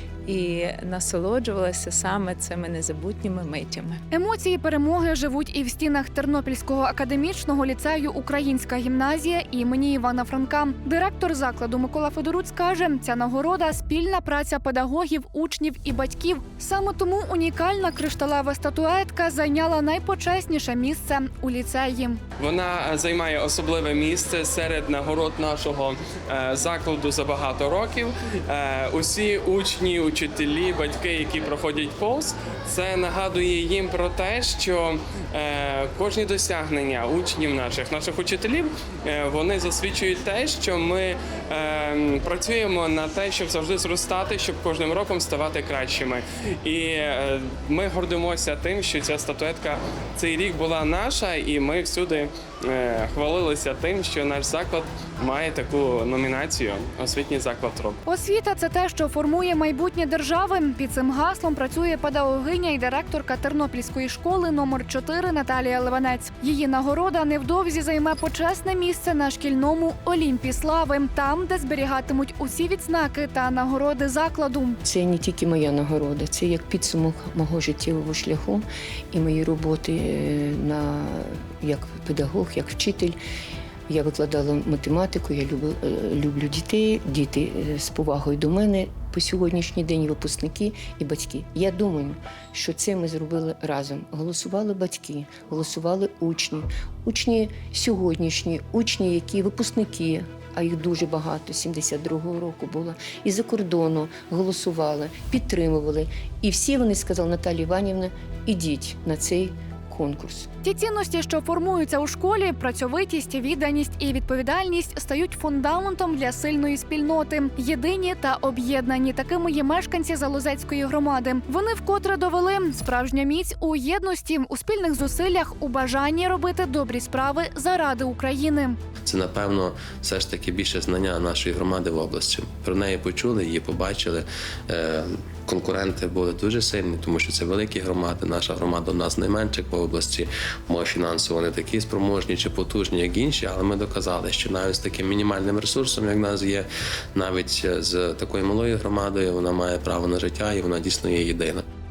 і насолоджувалися саме цими незабутніми миттями. Емоції перемоги живуть і в стінах Тернопільського академічного ліцею Українська гімназія імені Івана Франка. Директор закладу Микола Федоруц каже, ця нагорода спільна праця педагогів, учнів і батьків. Саме тому унікальна кришталева статуетка зайняла найпочесніше місце у ліцеї. Вона е, займає особливе місце серед нагород нашого е, закладу за багато років. Е, Усі учні, учителі, батьки, які проходять повз, це нагадує їм про те, що е, кожні досягнення учнів наших, наших учителів, е, вони засвідчують те, що ми е, працюємо на те, щоб завжди зростати, щоб кожним роком ставати кращими. І ми гордимося тим, що ця статуетка цей рік була наша, і ми всюди хвалилися тим, що наш заклад має таку номінацію Освітній заклад року. Освіта це те, що формує майбутнє держави. Під цим гаслом працює педагогиня і директорка Тернопільської школи номер 4 Наталія Ливанець. Її нагорода невдовзі займе почесне місце на шкільному Олімпі слави, там, де зберігатимуть усі відзнаки та нагороди закладу. Це не тільки моя нагорода, це як підсумок мого життєвого шляху і моєї роботи е, на як педагог, як вчитель. Я викладала математику, я люблю, е, люблю дітей, діти е, з повагою до мене по сьогоднішній день випускники і батьки. Я думаю, що це ми зробили разом. Голосували батьки, голосували учні, учні сьогоднішні, учні, які випускники. А їх дуже багато, 72-го року було. І за кордону голосували, підтримували. І всі вони сказали, Наталі Іванівна, ідіть на цей конкурс. Ті цінності, що формуються у школі, працьовитість, відданість і відповідальність стають фундаментом для сильної спільноти. Єдині та об'єднані такими є мешканці Залозецької громади. Вони вкотре довели справжня міць у єдності, у спільних зусиллях, у бажанні робити добрі справи заради України. Це напевно все ж таки більше знання нашої громади в області. Про неї почули, її побачили. Е, Конкуренти були дуже сильні, тому що це великі громади. Наша громада одна з найменших по області. ми фінансово не такі спроможні чи потужні, як інші, але ми доказали, що навіть з таким мінімальним ресурсом, як в нас є, навіть з такою малою громадою, вона має право на життя і вона дійсно є єдина.